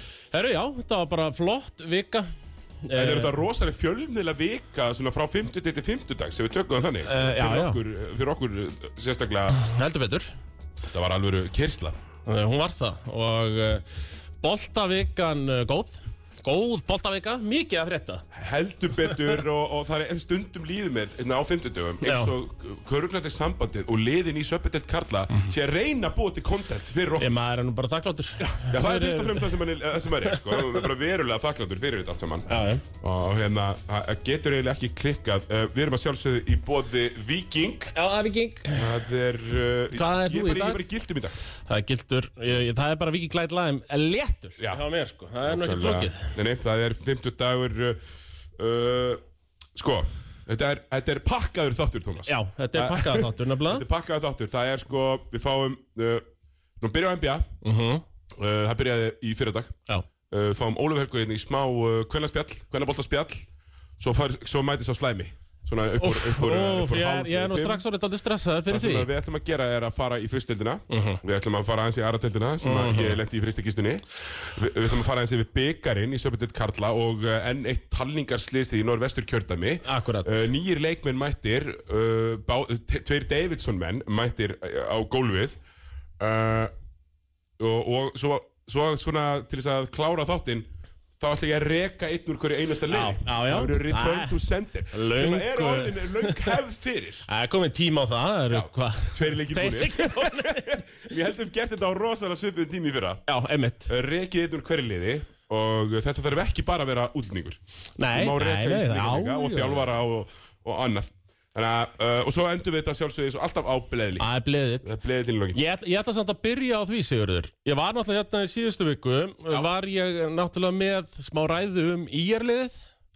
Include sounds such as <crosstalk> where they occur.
Herru, já, þetta var bara flott vika Þetta er Eh, þetta rosalega fjölnilega vika svona frá 50 til 50 dags sem við tökum það þannig Eh, já, fyrir, já. okkur, fyrir okkur eh, sérstaklega Heldur betur það var alveg kyrsla Eh, Hún var það og uh, boltavikan uh, góð Góð boltavika, mikið að frétta heldur <laughs> betur og, og það er stundum líður mér hérna á 50 dögum eins Já. og köruglættir sambandið og liðin í söpudelt Karla Mhm. sé að reyna að búa til content fyrir okkur Ég maður er nú bara þakkláttur Já, það er Fyrir- fyrst og fremst það sem, manni- það sem maður er, sko. Það er bara verulega þakkláttur fyrir þetta allt saman. Já, já. Og hérna, það getur eiginlega ekki klikkað. Eh, Við erum að sjálfsögðu í bóði Viking. Já, það er viking Það er... Uh, Hvað er ég, þú í dag? Ég er bara í gildum í dag. Það er gildur, ég, ég, það er bara vikið glæð læðum Léttur, Já. hjá mér sko Það er nú ekkert Nákvæmlega. flókið Nei, nei, það er 50 dagur... Uh, uh, sko, þetta er, þetta er pakkaður þáttur, Tómas. Já, þetta er pakkað Þetta þáttur nefnilega er pakkaður þáttur. Það er sko, við fáum... Uh, nú byrjum á NBA. Mhm. uh, það byrjaði í fyrirdag. Já, uh, fáum Ólaf Helgu hérna í smá uh, kvennaspjall, kvennaboltaspjall svo, far, svo mætist á slæmi svona upp úr, upp úr, Úf, upp úr ég, er- hálf ég er nú fimm. strax orðið aldrei stressaður Það fyrir sem því Mhm. að við ætlum að gera er að fara í fyrstöldina Við ætlum að fara aðeins í aðratöldina sem að ég lendi í fristikistunni Vi, Við ætlum að fara aðeins yfir byggarinn í Söpindit Karla og uh, enn eitt talningarsliðsið í norðvestur kjördæmi Akkúrat. uh, Nýjir leikmenn mættir, uh, bá, te- tveir Davidson menn mættir uh, á gólfið uh, og, og svo, svo svona til þess að klára þáttinn Þá ætla ég að reka einn úr hverju einasta leik já, já. Það eru return to sender Sem að er Löngu. orðin löng hefð fyrir Það er komið tíma á það, það eru hvað Tveir leikir Tveir búinir leikir <laughs> búnir. Við heldum gert þetta á rosalega svipuðum tími í fyrra Já, einmitt Rekið einn úr hverju liði og þetta þarf ekki bara að vera útlendingur Nei, Má nei, reka nei, já, íslendinga og já. þjálfara og, og annað Þannig að, uh, og svo endur við þetta sjálfsögði eins og alltaf á bleðli Það er bleðitt Bleðli til í lokin Ah. Ég, ætla- ég ætla samt að byrja á því, Sigurður Ég var náttúrulega hérna í síðustu viku Var ég náttúrulega með smá ræðu um íjarliðið